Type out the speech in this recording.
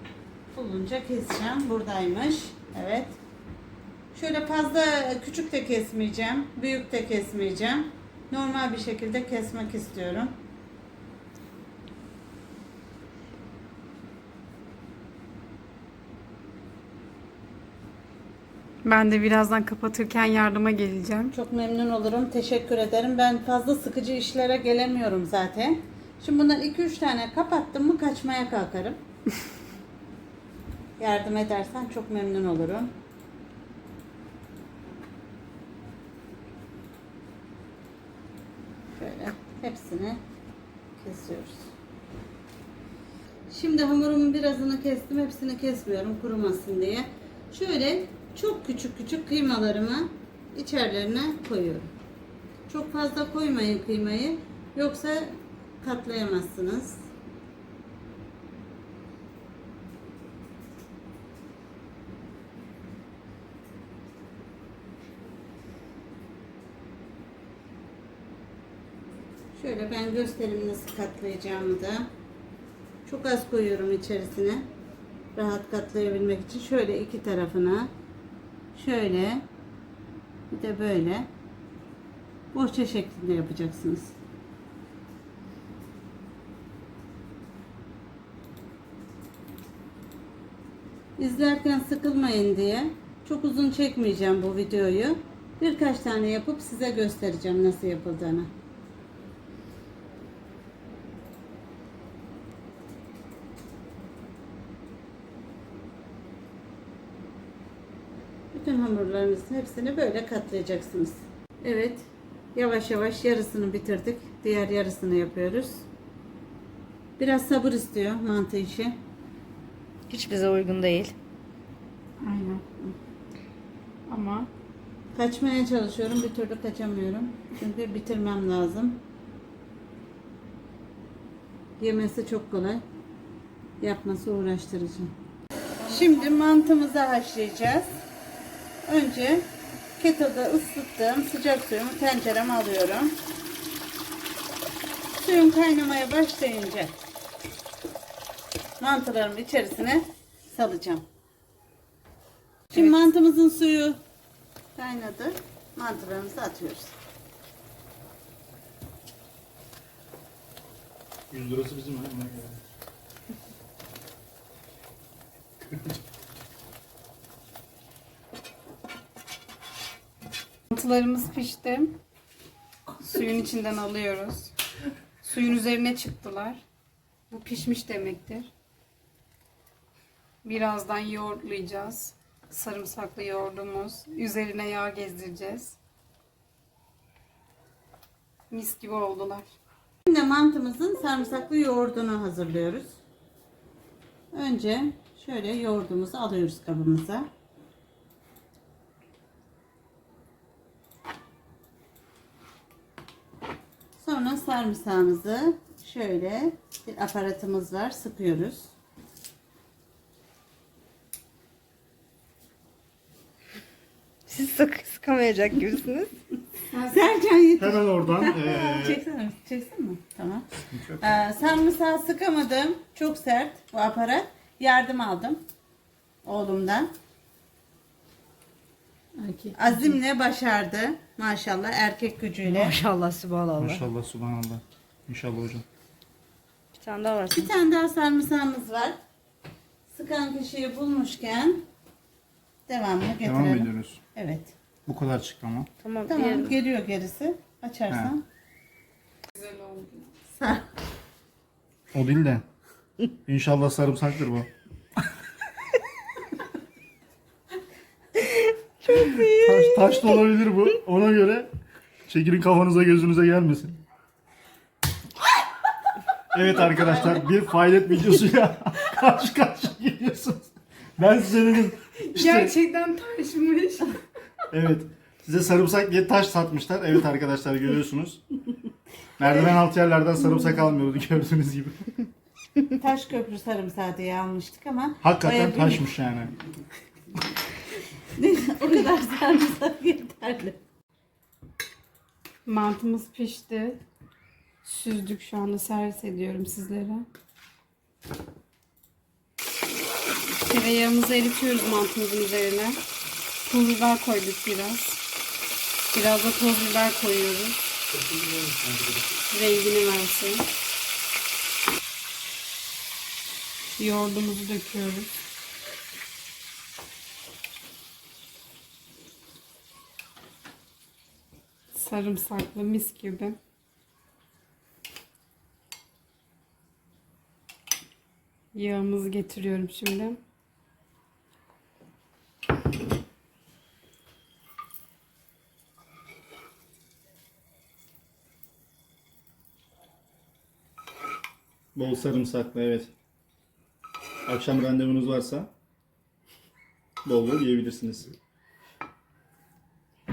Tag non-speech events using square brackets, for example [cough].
bulunca keseceğim. Buradaymış. Evet. Şöyle fazla küçük de kesmeyeceğim. Büyük de kesmeyeceğim. Normal bir şekilde kesmek istiyorum. Ben de birazdan kapatırken yardıma geleceğim. Çok memnun olurum. Teşekkür ederim. Ben fazla sıkıcı işlere gelemiyorum zaten. Şimdi bundan 2-3 tane kapattım mı kaçmaya kalkarım. [laughs] Yardım edersen çok memnun olurum. Şöyle hepsini kesiyoruz. Şimdi hamurumun birazını kestim. Hepsini kesmiyorum kurumasın diye. Şöyle çok küçük küçük kıymalarımı içerilerine koyuyorum. Çok fazla koymayın kıymayı. Yoksa katlayamazsınız. Şöyle ben göstereyim nasıl katlayacağımı da. Çok az koyuyorum içerisine. Rahat katlayabilmek için. Şöyle iki tarafına. Şöyle. Bir de böyle. Bohça şeklinde yapacaksınız. izlerken sıkılmayın diye çok uzun çekmeyeceğim bu videoyu. Birkaç tane yapıp size göstereceğim nasıl yapıldığını. Bütün hamurlarınızın hepsini böyle katlayacaksınız. Evet, yavaş yavaş yarısını bitirdik. Diğer yarısını yapıyoruz. Biraz sabır istiyor mantı işi. Hiç bize uygun değil. Aynen. Ama Kaçmaya çalışıyorum. Bir türlü kaçamıyorum. Çünkü bitirmem lazım. Yemesi çok kolay. Yapması uğraştırıcı. Şimdi mantımızı haşlayacağız. Önce kettle'da ısıttığım sıcak suyumu tencereme alıyorum. Suyum kaynamaya başlayınca mantılarımı içerisine salacağım. Şimdi mantımızın suyu kaynadı. Mantılarımızı atıyoruz. 100 lirası bizim ha. [laughs] mantılarımız pişti. Suyun içinden alıyoruz. Suyun üzerine çıktılar. Bu pişmiş demektir. Birazdan yoğurtlayacağız. Sarımsaklı yoğurdumuz. Üzerine yağ gezdireceğiz. Mis gibi oldular. Şimdi mantımızın sarımsaklı yoğurdunu hazırlıyoruz. Önce şöyle yoğurdumuzu alıyoruz kabımıza. Sonra sarımsağımızı şöyle bir aparatımız var sıkıyoruz. Sık sıkamayacak gibisiniz. [laughs] Sercan yeter. Hemen oradan [laughs] eee Çeksene, çeksin mi? Tamam. Ee, sarımsağı sıkamadım. Çok sert bu aparat. Yardım aldım oğlumdan. Erkek. Azimle başardı. Maşallah erkek gücüyle. Maşallah subhanallah. maşallah subhanallah. İnşallah hocam. Bir tane daha var. Bir tane daha sarımsağımız var. Sıkan kişiyi bulmuşken devamını getirelim. Devam ediyoruz. Evet. Bu kadar çıktı ama. Tamam. Tamam geliyor gerisi. Açarsan. Güzel oldu. Sar. O değil de. İnşallah sarımsaktır bu. [laughs] Çok iyi. Taş, taş da olabilir bu. Ona göre çekilin kafanıza gözünüze gelmesin. Evet arkadaşlar bir faylet videosuyla [laughs] karşı karşıya geliyorsunuz. Ben size dedim işte Gerçekten taşmış. Evet size sarımsak diye taş satmışlar. Evet arkadaşlar görüyorsunuz. Merdiven altı yerlerden sarımsak almıyoruz gördüğünüz gibi. Taş köprü sarımsağı diye almıştık ama Hakikaten bayağı taşmış yani. o kadar sarımsak yeterli. Mantımız pişti. Süzdük şu anda servis ediyorum sizlere. Tereyağımızı eritiyoruz mantımızın üzerine. Pul biber koyduk biraz. Biraz da toz biber koyuyoruz. Rengini versin. Yoğurdumuzu döküyoruz. Sarımsaklı mis gibi. Yağımızı getiriyorum şimdi. Bol sarımsaklı evet. Akşam randevunuz varsa bol bol yiyebilirsiniz.